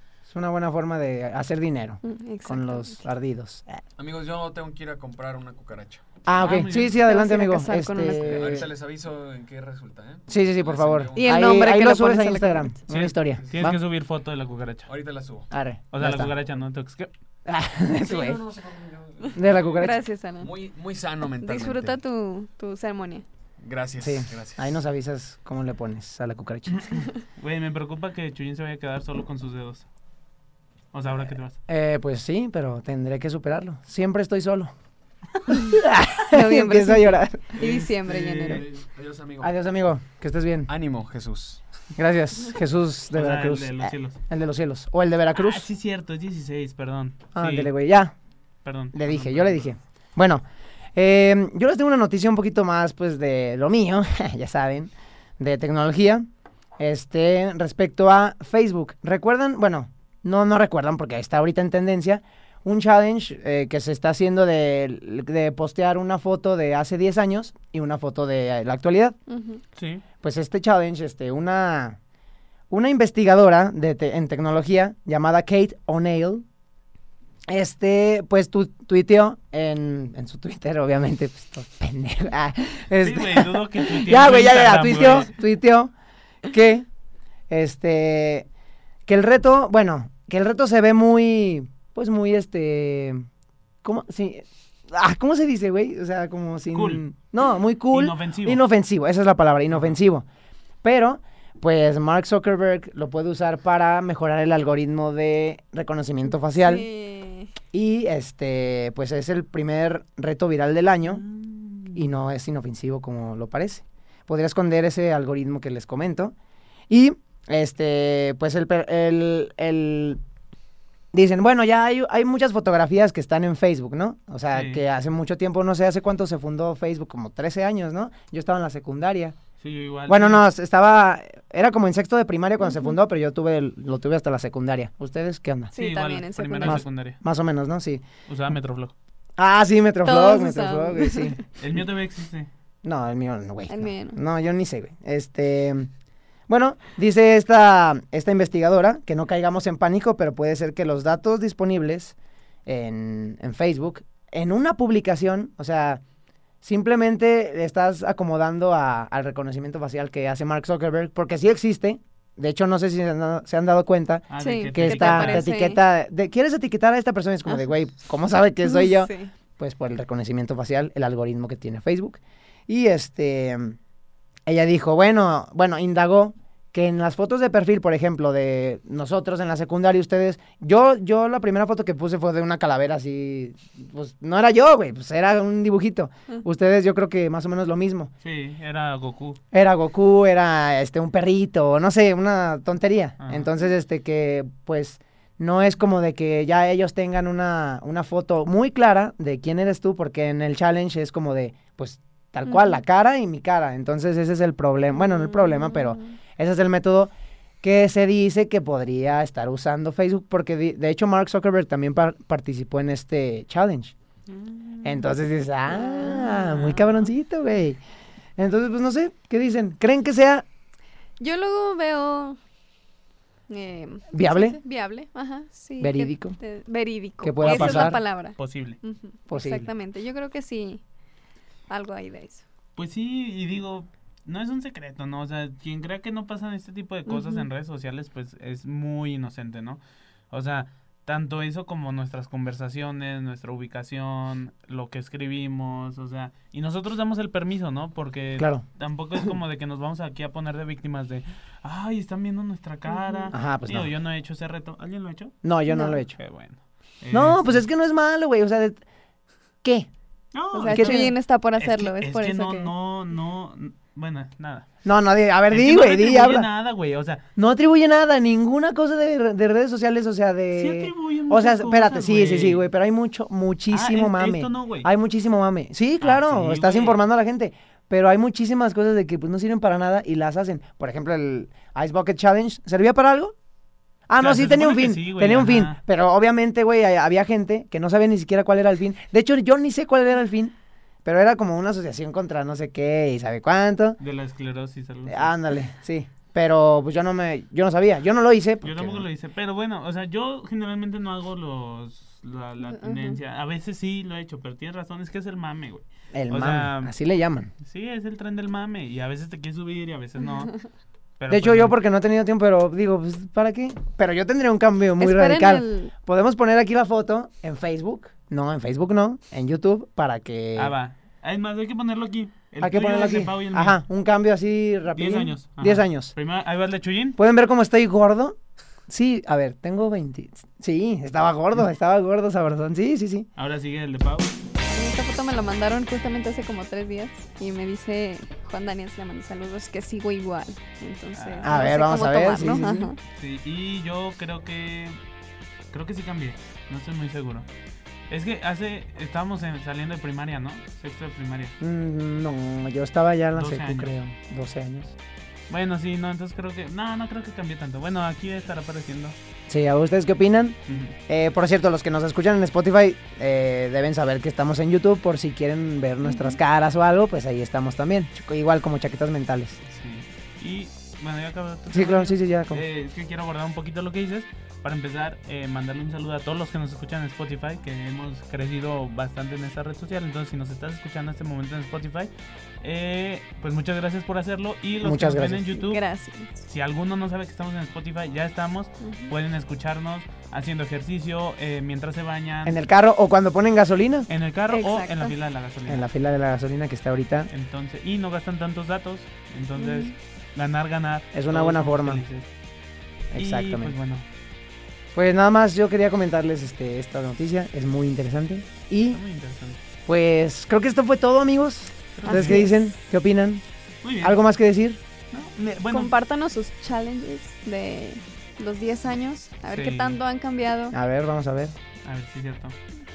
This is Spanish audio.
Es una buena forma de hacer dinero Mm, exacto. con los ardidos. Amigos, yo tengo que ir a comprar una cucaracha. Ah, Eh. Ah, ok. muy Sí, bien. sí, adelante, Te vas a ir a amigo. casar con una Este, Ahorita les aviso en qué resulta, ¿eh? Sí, sí, sí, por les favor. envío un- Y el Ahí- nombre ahí que lo le subes pones a a la Instagram. cucaracha. Una historia. Tienes ¿va? que subir foto de la cucaracha. Ahorita la subo. Arre, O ya sea, la está. cucaracha no te Sí, Güey. no, no, se preocupen, yo- De la cucaracha. Gracias, Alan. Muy, muy sano mentalmente. Disfruta tu, tu ceremonia. Gracias, Sí, gracias. ahí nos avisas cómo le pones a la cucaracha. Güey, me preocupa que Chuyín se vaya a quedar solo con sus dedos. O sea, ahora que te vas. Eh, pues sí, pero tendré que superarlo. Siempre estoy solo. y Noviembre, empiezo a sí. llorar. Y diciembre y Este, enero. Eh, Adiós, amigo. Adiós, amigo. Que estés bien. Ánimo, Jesús. Gracias, Jesús de O sea, Veracruz. Ah, el de los cielos. El de los cielos. O el de Veracruz. Ah, sí, cierto, es 16, perdón. Ah, sí, ándele, güey. Ya, perdón. le perdón, dije, yo perdón, le dije. Bueno, eh, yo les tengo una noticia un poquito más, pues, de lo mío, ya saben, de tecnología, este, respecto a Facebook. ¿Recuerdan? Bueno, no, no recuerdan porque está ahorita en tendencia un challenge eh, que se está haciendo de, de postear una foto de hace 10 años y una foto de eh, la actualidad Ujú. Sí. pues este challenge, este, una, una investigadora de te- en tecnología llamada Kate O'Neill, este, pues tu, tuiteó en, en su Twitter, obviamente, pues todo pendejo. ah, Sí, este, güey, dudo que tuitee ya, en güey, ya, ya, ya, Instagram, tuiteó, güey. tuiteó que, este, que el reto, bueno, que el reto se ve muy, pues muy, este, ¿cómo? Sí, ah, ¿cómo se dice, güey? O sea, como sin... Cool. No, muy cool. Inofensivo. Inofensivo, esa es la palabra, inofensivo. Pero, pues Mark Zuckerberg lo puede usar para mejorar el algoritmo de reconocimiento facial. Sí. Y este, pues es el primer reto viral del año Mm. y no es inofensivo como lo parece. Podría esconder ese algoritmo que les comento. Y, este, pues el... per- el- el- dicen, bueno, ya hay, hay muchas fotografías que están en Facebook, ¿no? O sea, Sí. que hace mucho tiempo, no sé, hace cuánto se fundó Facebook, como 13 años, ¿no? Yo estaba en la secundaria. Sí, yo igual. Bueno, no, s- estaba, era como en sexto de primaria cuando se fundó, pero yo tuve, el- lo tuve hasta la secundaria. ¿Ustedes qué onda? Sí, igual, también en primera secundaria. secundaria. Más o menos, ¿no? Sí. Usaba Metroflog. Ah, sí, Metroflog, Todos Metroflog, usamos. güey, sí. El mío todavía existe. No, el mío no, güey. El no. mío no. No, yo ni sé, güey. Este, bueno, dice esta, esta investigadora que no caigamos en pánico, pero puede ser que los datos disponibles en, en Facebook, en una publicación, o sea, simplemente le estás acomodando a- al reconocimiento facial que hace Mark Zuckerberg, porque sí existe. De hecho, no sé si se han dado, se han dado cuenta Ah, Sí, de que te está te etiquetan. aparece. etiqueta de, ¿quieres etiquetar a esta persona? Y es como de, Ajá. güey, ¿cómo sabe que soy yo? Sí. pues por el reconocimiento facial, el algoritmo que tiene Facebook. Y este, ella dijo, bueno, bueno, indagó que en las fotos de perfil, por ejemplo, de nosotros en la secundaria, ustedes, yo, yo la primera foto que puse fue de una calavera así, pues no era yo, güey, pues era un dibujito. Ujú. Ustedes, yo creo que más o menos lo mismo. Sí, era Goku. Era Goku, era este un perrito, no sé, una tontería. Ajá. Entonces, este que pues no es como de que ya ellos tengan una, una foto muy clara de quién eres tú, porque en el challenge es como de, pues, tal cual, la Ujú. cara y mi cara. Entonces, ese es el problema. Bueno, no el Mm. problema, pero ese es el método que se dice que podría estar usando Facebook, porque di- de hecho Mark Zuckerberg también par- participó en este challenge. Mm. Entonces dices, ah, muy cabroncito, güey. Entonces, pues no sé, ¿qué dicen? ¿Creen que sea Yo luego veo... eh, ¿cómo se ¿Viable? dice? Viable, ajá, sí. que Verídico. te- verídico. Que pueda Esa es pasar. la palabra. Posible. Ujú, Posible. Exactamente. Yo creo que sí. Algo ahí de eso. Pues sí, y digo, no es un secreto, ¿no? O sea, quien crea que no pasan este tipo de cosas Ujú. en redes sociales, pues es muy inocente, ¿no? O sea, Tanto eso como nuestras conversaciones, nuestra ubicación, lo que escribimos, o sea, y nosotros damos el permiso, ¿no? Porque Claro. tampoco es como de que nos vamos aquí a poner de víctimas de, ay, están viendo nuestra cara. Ajá, pues Digo, no. yo no he hecho ese reto. ¿Alguien lo ha hecho? No, yo no, No. lo he hecho. Qué bueno. Este, No, pues es que no es malo, güey. O sea, de- ¿qué? No, O sea, ¿Qué te- Chuyín está por es que- hacerlo, es, es por que eso no, que... no, no, n- bueno, nada. No, no, di- a ver, Es que di, no güey, di, retribuye habla. nada, güey, o sea, No atribuye nada, ninguna cosa de, de redes sociales, o sea, sí de... atribuye Eh, o sea, muchas espérate, cosas, sí, sí, sí, güey, pero hay mucho, muchísimo Ah, es- mame. esto no, güey. hay muchísimo mame. Sí, Ah, claro, sí, estás güey. informando a la gente, pero hay muchísimas cosas de que pues no sirven para nada y las hacen. Por ejemplo, el Ice Bucket Challenge, ¿servía para algo? Ah, O sea, no, sí se tenía un supone que fin, sí, güey, tenía un fin, ajá. pero obviamente, güey, hay- había gente que no sabía ni siquiera cuál era el fin. De hecho, yo ni sé cuál era el fin, pero era como una asociación contra no sé qué y sabe cuánto. De la esclerosis, algo Eh, así. Ándale, sí. Pero pues yo no me, yo no sabía, yo no lo hice. Yo porque- tampoco lo hice, pero bueno, o sea, yo generalmente no hago los la, la Ajá. tendencia. A veces sí lo he hecho, pero tienes razón, es que es el mame, güey. El o mame, sea, así le llaman. Sí, es el tren del mame y a veces te quieres subir y a veces no. Pero de hecho, pues, yo no. porque no he tenido tiempo, pero digo, pues, ¿para qué? Pero yo tendría un cambio muy Esperen radical. el- Podemos poner aquí la foto en Facebook. No, en Facebook no, en YouTube para que. Ah, va. Es más, hay que ponerlo aquí. El Hay que tuyo, ponerlo el de aquí. Pau y el mío. Ajá, un cambio así rápido. Diez años. ajá. 10 años. Primero, ahí va el de Chuyín. ¿Pueden ver cómo estoy gordo? Sí, a ver, tengo 20. Sí, estaba Mm. gordo, estaba gordo, sabrosón. Sí, sí, sí. Ahora sigue el de Pau. Esta foto me la mandaron justamente hace como tres días y me dice Juan Daniel se le manda saludos que sigo igual. Entonces, A no ver, sé vamos cómo Ah. a ver, tomarlo, sí, sí, sí. ajá. Sí, y yo creo que. Creo que sí cambié. No estoy muy seguro. Es que hace. Estábamos en- saliendo de primaria, ¿no? Sexto de primaria. Mm, no, yo estaba ya en la 12 secu, años. creo. 12 años. Bueno, sí, no, entonces creo que. No, no creo que cambié tanto. Bueno, aquí estará apareciendo. Sí, ¿a ustedes qué opinan? Ujú. Eh, por cierto, los que nos escuchan en Spotify eh, deben saber que estamos en YouTube por si quieren ver nuestras caras o algo, pues ahí estamos también. Ch- Igual como chaquetas mentales. Sí. Y bueno, ya acabo. Sí, claro, sí, sí, ya. como- Eh, es que quiero abordar un poquito lo que dices. Para empezar, eh, mandarle un saludo a todos los que nos escuchan en Spotify, que hemos crecido bastante en esta red social. Entonces, si nos estás escuchando en este momento en Spotify, eh, pues muchas gracias por hacerlo. Y los Muchas que nos ven en gracias. YouTube, Gracias. si alguno no sabe que estamos en Spotify, ya estamos. Ujú. Pueden escucharnos haciendo ejercicio, eh, mientras se bañan, En el carro o cuando ponen gasolina. en el carro o Exacto. en la fila de la gasolina. En la fila de la gasolina que está ahorita. Entonces, y no gastan tantos datos. Entonces, Ujú. ganar, ganar. Es una Todos buena somos forma. felices. Y, Exactamente. pues bueno, Pues nada más yo quería comentarles este, esta noticia, es muy interesante. Y está muy interesante. pues creo que esto fue todo amigos. ¿Ustedes Así qué es. dicen? ¿Qué opinan? Muy bien. ¿Algo más que decir? No, me- bueno, Compártanos sus challenges de los 10 años, a ver Sí. qué tanto han cambiado. A ver, vamos a ver. a ver si es cierto.